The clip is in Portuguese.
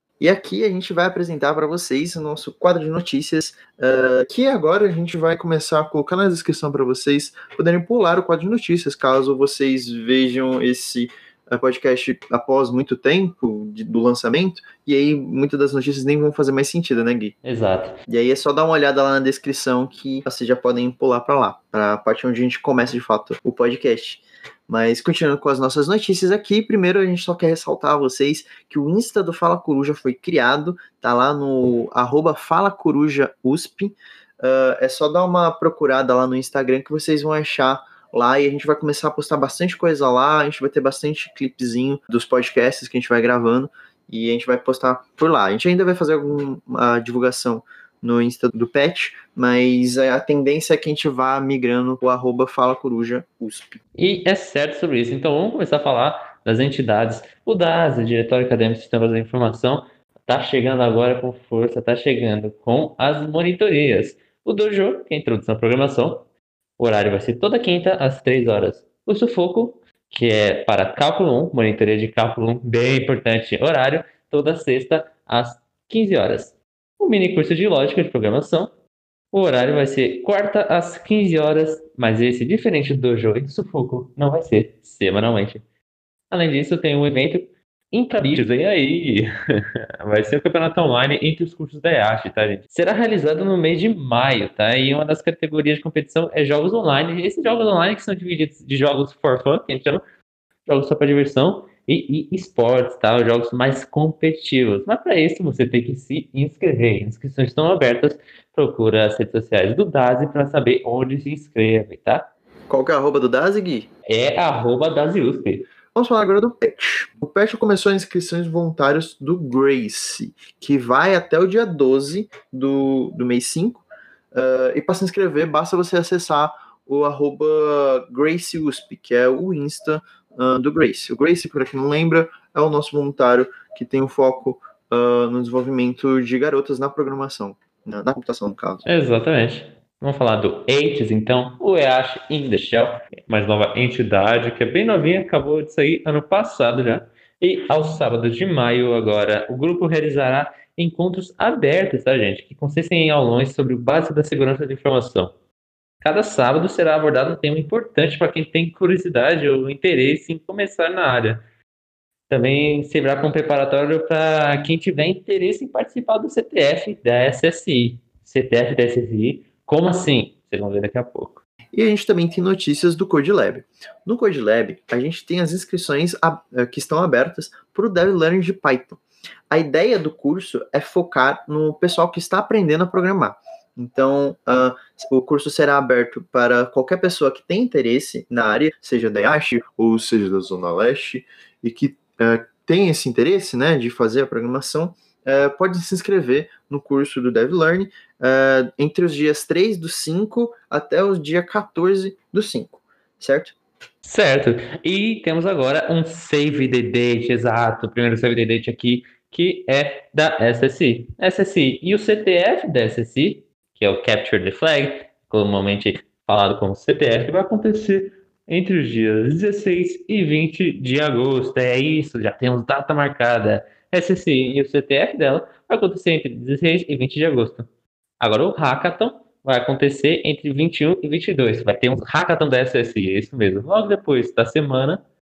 E aqui a gente vai apresentar para vocês o nosso quadro de notícias, uh, que agora a gente vai começar a colocar na descrição para vocês poderem pular o quadro de notícias, caso vocês vejam esse uh, podcast após muito tempo de, do lançamento, e aí muitas das notícias nem vão fazer mais sentido, né, Gui? Exato. E aí é só dar uma olhada lá na descrição que vocês já podem pular para lá, para a parte onde a gente começa de fato o podcast. Mas continuando com as nossas notícias aqui, primeiro a gente só quer ressaltar a vocês que o Insta do Fala Coruja foi criado, tá lá no arroba Fala Coruja USP. Uh, é só dar uma procurada lá no Instagram que vocês vão achar lá e a gente vai começar a postar bastante coisa lá, a gente vai ter bastante clipezinho dos podcasts que a gente vai gravando e a gente vai postar por lá. A gente ainda vai fazer alguma divulgação no Insta do Pet, mas a tendência é que a gente vá migrando o arroba Fala Coruja USP. E é certo sobre isso. Então vamos começar a falar das entidades. O DAS, o Diretório Acadêmico de Sistemas da Informação, está chegando agora com força, está chegando com as monitorias. O Dojo, que é a introdução à programação, o horário vai ser toda quinta às 3 horas. O Sufoco, que é para cálculo 1, monitoria de cálculo 1, bem importante horário, toda sexta às 15 horas o mini curso de lógica de programação. O horário vai ser quarta às 15 horas, mas esse, diferente do Dojo do Sufoco, não vai ser semanalmente. Além disso, tem um evento Intrabichos, vem aí! Vai ser o campeonato online entre os cursos da EASH, tá, gente? Será realizado no mês de maio, tá? E uma das categorias de competição é jogos online. Esses jogos online que são divididos de jogos for fun, que a gente chama, jogos só para diversão, e, e esportes, tá? Os jogos mais competitivos. Mas para isso você tem que se inscrever. Inscrições estão abertas. Procura as redes sociais do DASI para saber onde se inscreve, tá? Qual que é a arroba do DASI, Gui? É arroba DASIUSP. Vamos falar agora do PET. O PET começou as inscrições voluntárias do Grace, que vai até o dia 12 do, do mês 5. Uh, e para se inscrever, basta você acessar o arroba GraceUSP, que é o Insta uh, do Grace. O Grace, para quem não lembra, é o nosso voluntário que tem o um foco uh, no desenvolvimento de garotas na programação, na, na, computação, no caso. Exatamente. Vamos falar do EITES, então, o EASH in the Shell, mais nova entidade, que é bem novinha, acabou de sair ano passado já. E aos sábados de maio, agora, o grupo realizará encontros abertos, tá, gente? Que consistem em aulões sobre o básico da segurança da informação. Cada sábado será abordado um tema importante para quem tem curiosidade ou interesse em começar na área. Também servirá como preparatório para quem tiver interesse em participar do CTF da SSI. CTF da SSI, como assim? Vocês vão ver daqui a pouco. E a gente também tem notícias do CodeLab. No CodeLab, a gente tem as inscrições eh, que estão abertas para o Dev Learning de Python. A ideia do curso é focar no pessoal que está aprendendo a programar. Então, uh, o curso será aberto para qualquer pessoa que tenha interesse na área, seja da IASH ou seja da Zona Leste, e que uh, tem esse interesse né, de fazer a programação, uh, pode se inscrever no curso do DevLearn uh, entre os dias 3 do 5 até o dia 14 do 5, certo? Certo. E temos agora um save the date, exato, o primeiro save the date aqui, que é da SSI. SSI e o CTF da SSI, que é o Capture the Flag, comumente falado como CTF, vai acontecer entre os dias 16 e 20 de agosto. É isso, já temos data marcada. SSI e o CTF dela vai acontecer entre 16 e 20 de agosto. Agora o Hackathon vai acontecer entre 21 e 22. Vai ter um hackathon da SSI, é isso mesmo. Logo depois da semana,